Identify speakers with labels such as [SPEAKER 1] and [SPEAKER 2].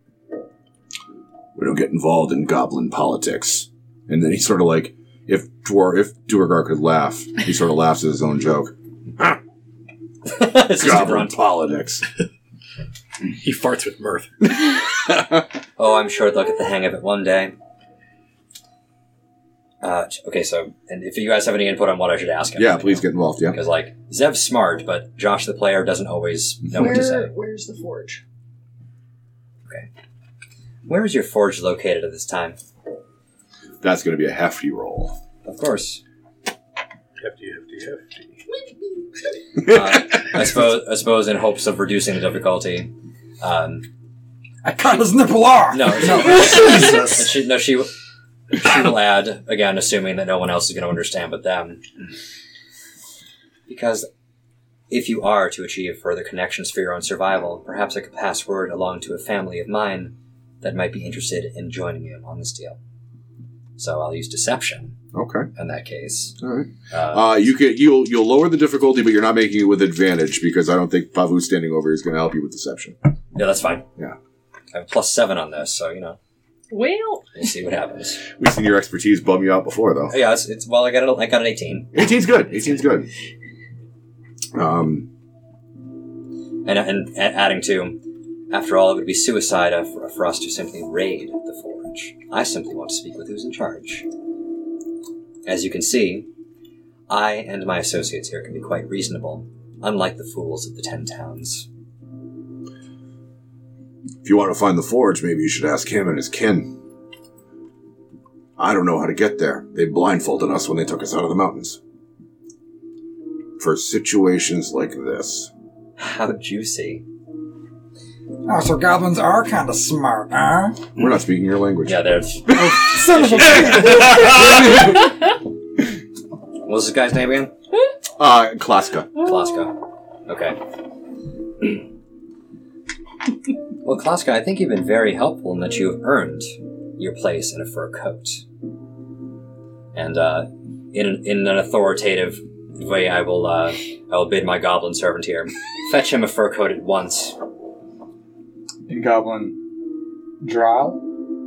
[SPEAKER 1] We don't get involved in goblin politics. And then he sort of like, if Dwar, if Duergar could laugh, he sort of laughs at his own joke.
[SPEAKER 2] It's just a
[SPEAKER 1] Goblin
[SPEAKER 2] grunt.
[SPEAKER 1] politics.
[SPEAKER 3] He farts with mirth.
[SPEAKER 2] Oh, I'm sure they'll get the hang of it one day. Uh, t- okay, so, and if you guys have any input on what I should ask him,
[SPEAKER 1] Yeah, please get involved. Yeah.
[SPEAKER 2] Because, like, Zev's smart, but Josh the player doesn't always know what to
[SPEAKER 4] Where,
[SPEAKER 2] say.
[SPEAKER 4] where's the forge?
[SPEAKER 2] Where is your forge located at this time?
[SPEAKER 1] That's going to be a hefty roll.
[SPEAKER 2] Of course.
[SPEAKER 3] Hefty, hefty, hefty.
[SPEAKER 2] Uh, I suppose, I suppose, in hopes of reducing the difficulty. Um,
[SPEAKER 5] I cut his nipple off.
[SPEAKER 2] no, no,
[SPEAKER 5] Jesus.
[SPEAKER 2] she, no, she, she will add again, assuming that no one else is going to understand but them. Because if you are to achieve further connections for your own survival, perhaps I could pass word along to a family of mine that might be interested in joining you on this deal. So I'll use deception
[SPEAKER 1] Okay.
[SPEAKER 2] in that case.
[SPEAKER 1] All right.
[SPEAKER 2] Uh,
[SPEAKER 1] Uh, you could you'll you'll lower the difficulty, but you're not making it with advantage because I don't think Pavu standing over is going to help you with deception.
[SPEAKER 2] yeah, that's fine.
[SPEAKER 1] Yeah.
[SPEAKER 2] I have plus seven on this, so you know,
[SPEAKER 4] Well,
[SPEAKER 2] we'll see what happens.
[SPEAKER 1] We've seen your expertise bum you out before, though.
[SPEAKER 2] Oh, yeah, it's, it's well, I got it. I got an eighteen,
[SPEAKER 1] 18's good. 18's good. Um,
[SPEAKER 2] and and, and adding to. After all, it would be suicide of, for us to simply raid the forge. I simply want to speak with who's in charge. As you can see, I and my associates here can be quite reasonable, unlike the fools of the Ten Towns.
[SPEAKER 1] if you want to find the forge, maybe you should ask him and his kin. I don't know how to get there. They blindfolded us when they took us out of the mountains. For situations like this,
[SPEAKER 2] How juicy.
[SPEAKER 5] Oh, so goblins are kind of smart, huh?
[SPEAKER 1] we're not speaking your language.
[SPEAKER 2] Yeah, there's.
[SPEAKER 5] Son of a bitch.
[SPEAKER 2] What was this guy's name again?
[SPEAKER 1] Uh, Klaska.
[SPEAKER 2] Klaska. Okay. well, Klaska, I think you've been very helpful in that you've earned your place in a fur coat. And uh, in, an, in an authoritative way, I will uh, I will bid my goblin servant here fetch him a fur coat at once.
[SPEAKER 5] In goblin, drow.